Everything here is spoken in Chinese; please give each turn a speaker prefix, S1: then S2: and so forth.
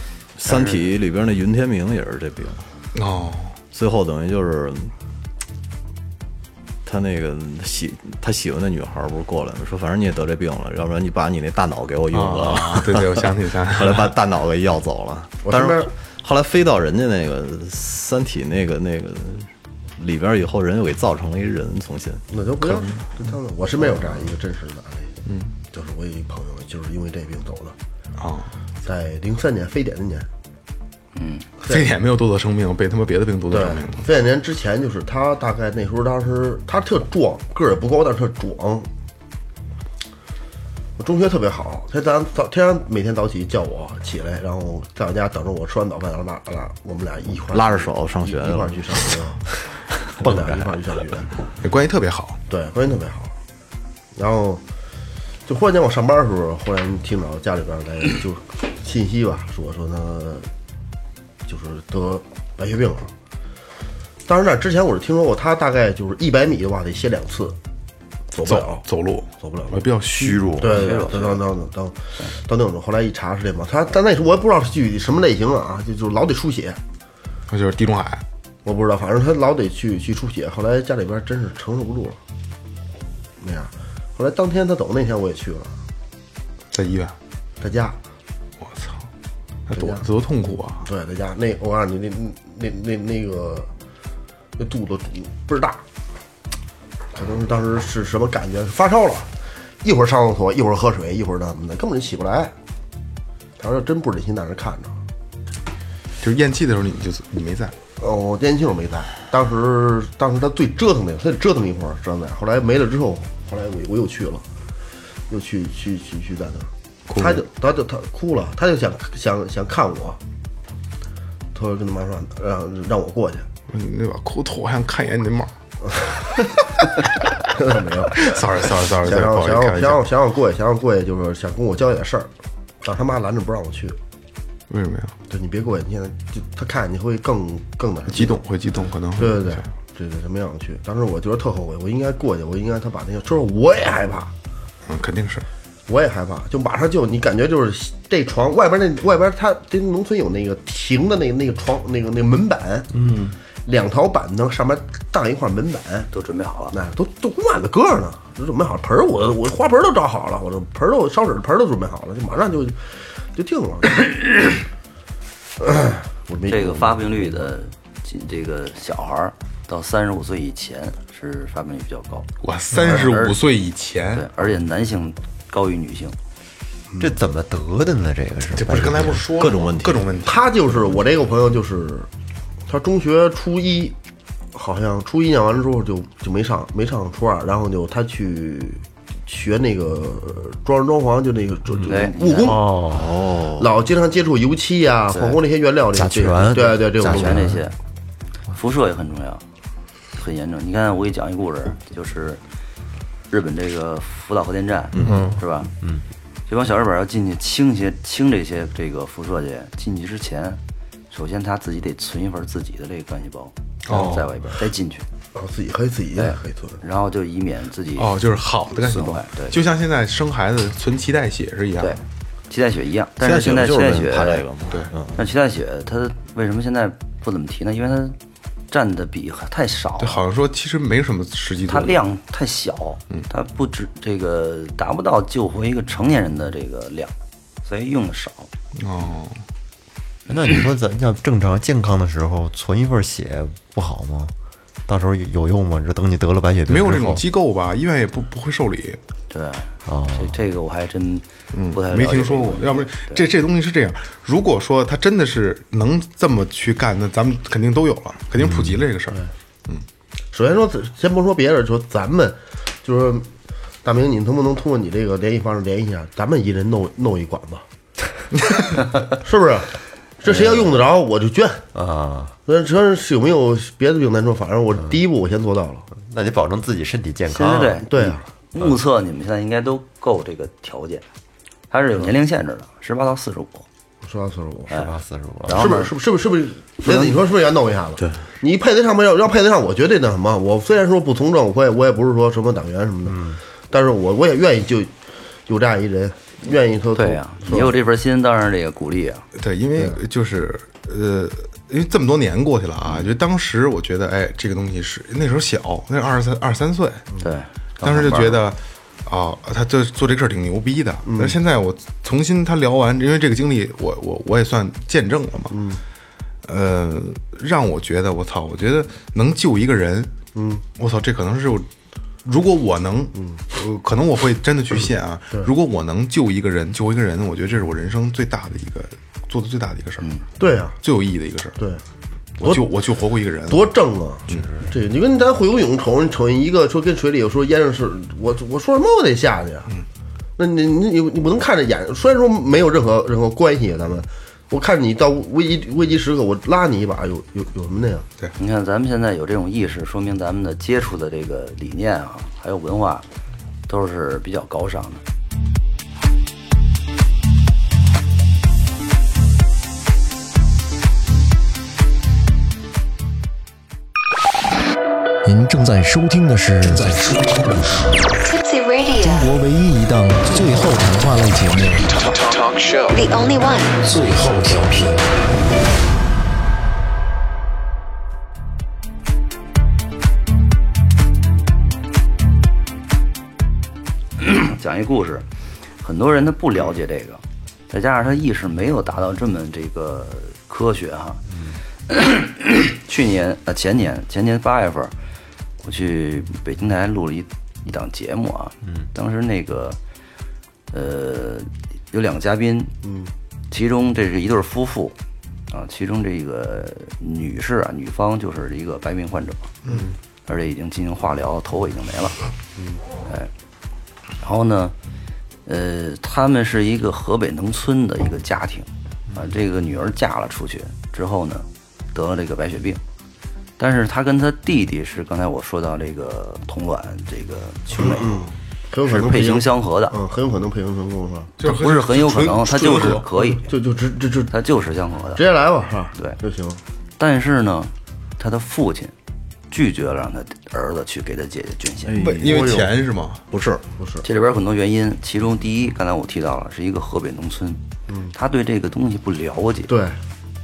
S1: 《三体》里边那云天明也是这病，
S2: 哦，
S1: 最后等于就是他那个喜他喜欢的女孩儿不是过来了，说反正你也得这病了，要不然你把你那大脑给我用了。
S2: 啊，对对，我想起想起
S1: 后来把大脑给要走了。但是后来飞到人家那个《三体》那个那个里边以后，人又给造成了一人重新。
S3: 那就不要真当的。我是没有这样一个真实的案例，嗯，就是我有一朋友就是因为这病走的，
S2: 啊，
S3: 在零三年非典那年，
S2: 非典没有夺走生命，被他妈别的病夺走
S3: 对
S2: 生命了。，
S3: 非典年之前就是他大概那时候当时他特壮，个儿也不高，但是特壮。我中学特别好，他早上早天天每天早起叫我起来，然后在我家等着我吃完早饭，然后拉拉我们俩一块
S1: 拉着手上学
S3: 一一块儿去上学，蹦俩一块儿去上学。
S2: 那关系特别好。
S3: 对，关系特别好。然后就忽然间我上班的时候，忽然听到家里边来就信息吧，说说他就是得白血病了。当然那之前我是听说过，他大概就是一百米的话得歇两次，走不了
S2: 走，路
S3: 走不了
S2: 我比较虚弱。
S3: 对对对，等等等等等到那种，后来一查是这嘛，他但那时候我也不知道是具体什么类型啊，就就老得输血，
S2: 那就是地中海。
S3: 我不知道，反正他老得去去出血。后来家里边真是承受不住了，那样。后来当天他走那天我也去了，
S2: 在医院，
S3: 在家，
S2: 那多多痛苦啊！
S3: 对，在家。那我告诉你，那那那那个那肚子倍儿大，可能是当时是什么感觉？发烧了，一会儿上厕所，一会儿喝水，一会儿那么的，根本就起不来。他说真不忍心在那看着。
S2: 就是咽气的时候，你就你没在。
S3: 哦，我年轻时候没在，当时当时他最折腾的，他得折腾一会儿，折腾在。后来没了之后，后来我我又去了，又去去去去在那儿，他就他就他哭了，他就想想想看我，他说跟他妈说让让我过去，
S2: 你那把哭头，我想看一眼你那帽。
S3: 没有
S2: ，sorry sorry sorry，
S3: 想让想让想让想让我过去，想让我过去，就是想跟我交代点事儿，但他妈拦着不让我去，
S2: 为什么呀？
S3: 对你别过去，你现在就他看见你会更更难
S2: 激动会激动，可能会
S3: 对对对，对对，他没让我去。当时我觉得特后悔，我应该过去，我应该他把那个，就是我也害怕，
S2: 嗯，肯定是。
S3: 我也害怕，就马上就你感觉就是这床外边那外边它这农村有那个停的那个那个床那个那个门板，嗯，两条板凳上面搭一块门板，
S4: 都准备好了，
S3: 那都都满了个呢，都准备好了盆儿，我我花盆都找好了，我这盆儿都烧水的盆儿都准备好了，就马上就就定了。我没
S4: 这个发病率的这个小孩儿到三十五岁以前是发病率比较高，
S2: 我三十五岁以前
S4: 对，，而且男性高于女性。
S5: 这怎么得的呢？这个是。
S2: 这不是刚才不是说了
S1: 各种问题。
S2: 各种问题。
S3: 他就是我这个朋友，就是他中学初一，好像初一念完了之后就就没上没上初二，然后就他去学那个呃装饰装潢，就那个就就
S4: 对
S3: 务工，
S5: 哦，
S3: 老经常接触油漆啊、化工那些原料这些
S5: 甲醛
S3: 对对这种
S4: 甲醛这些，辐射也很重要，很严重。你看，我给你讲一故事，就是日本这个福岛核电站，嗯，是吧？嗯，这帮小日本要进去清些清这些这个辐射去，进去之前，首先他自己得存一份自己的这个干细胞，
S2: 哦。
S4: 在外边再进去，
S3: 哦，自己可以自己也可以存。
S4: 然后就以免自己
S2: 哦，就是好的干细胞，
S4: 对。
S2: 就像现在生孩子存脐带血是一样。
S4: 对。，脐带血一样，但是现在脐带血
S1: 怕这个嘛，
S2: 对，
S4: 但脐带血它为什么现在不怎么提呢？因为它占的比太少
S2: 对，，好像说其实没什么实际。
S4: 它量太小，它不止这个达不到救活一个成年人的这个量，所以用的少。
S2: 哦，
S5: 那你说咱要正常健康的时候存一份血不好吗？到时候有有用吗？这等你得了白血病
S2: 没有这种机构吧？医院也不不会受理，
S4: 对，
S5: 哦
S4: 这这个我还真不太
S2: 没听说过。要不然这这东西是这样，如果说他真的是能这么去干，那咱们肯定都有了，肯定普及了这个事儿。
S3: 嗯首先说，先不说别人，说咱们就是大明，你能不能通过你这个联系方式联系一下，咱们一人弄弄一管子，是不是？这谁要用得着，我就捐。
S5: 啊，
S3: 那这是有没有别的病咱说，反正我第一步我先做到了。
S5: 那得保证自己身体健康。
S4: 对对
S3: 对啊，
S4: 目测你们现在应该都够这个条件，它是有年龄限制的，十八到四十五。
S3: 十八四十五，
S5: 十八四十五，
S4: 然后
S3: 是不是？是不是？是不是？是不是？雷子，你说是不是要弄一下子？对，你配得上没有？要配得上，我绝对那什么。我虽然说不从政，我也我也不是说什么党员什么的，但是我我也愿意就有这样一人，愿意说
S4: 对呀、
S3: 说
S4: 你有这份心，当然这个鼓励啊。
S2: 对，因为就是呃，因为这么多年过去了啊，就当时我觉得，哎，这个东西是那时候小，那二十三二十三岁，
S4: 对，
S2: 当时就觉得，哦，他这做这个事儿挺牛逼的。但是现在我重新他聊完，因为这个经历我，我我也算见证了嘛。嗯。呃，让我觉得，我操，我觉得能救一个人，嗯，我操，这可能是我，如果我能，嗯、呃，可能我会真的去献啊。如果我能救一个人，救一个人，我觉得这是我人生最大的一个做的最大的一个事儿，
S3: 对啊，
S2: 最有意义的一个事儿。
S3: 对，
S2: 我救我救活过一个人，
S3: 多正啊！确实这你跟咱会游泳瞅瞅一个说跟水里有时候淹上是，我我说什么我得下去啊？那你你你你不能看着眼，虽然说没有任何任何关系啊，咱们我看你到危机危机时刻，我拉你一把，有有有什么的呀？
S4: 你看咱们现在有这种意识，说明咱们的接触的这个理念啊，还有文化，都是比较高尚的。
S6: 您正在收听的是正在收听的是中国唯一一档最后谈话类节目
S7: the only one.
S6: 《最后调频》。
S4: 讲一故事，很多人他不了解这个，再加上他意识没有达到这么这个科学哈。去年呃前年前年八月份，我去北京台录了一一档节目啊，嗯。当时那个呃有两个嘉宾，嗯，其中这是一对夫妇啊，其中这个女士啊，女方就是一个白病患者，嗯，而且已经进行化疗，头发已经没了，嗯。哎，然后呢，呃，他们是一个河北农村的一个家庭，啊，这个女儿嫁了出去之后呢，得了这个白血病，但是他跟他弟弟是刚才我说到这个同卵这个兄妹，
S3: 很有可
S4: 是配
S3: 型
S4: 型相合的，
S3: 嗯，很有可能配型成功是吧？
S2: 就是
S4: 不是很有可能，他就是可以，
S3: 就就直直直
S4: 他就是相合的
S3: 直。接来吧，是吧？
S4: 对
S3: 就行。
S4: 但是呢，他的父亲拒绝了让他儿子去给他姐姐捐献。
S2: 为因为钱是吗？
S1: 不是，
S3: 不是，
S4: 这里边有很多原因，其中第一，刚才我提到了，是一个河北农村，嗯，他对这个东西不了解
S3: 对，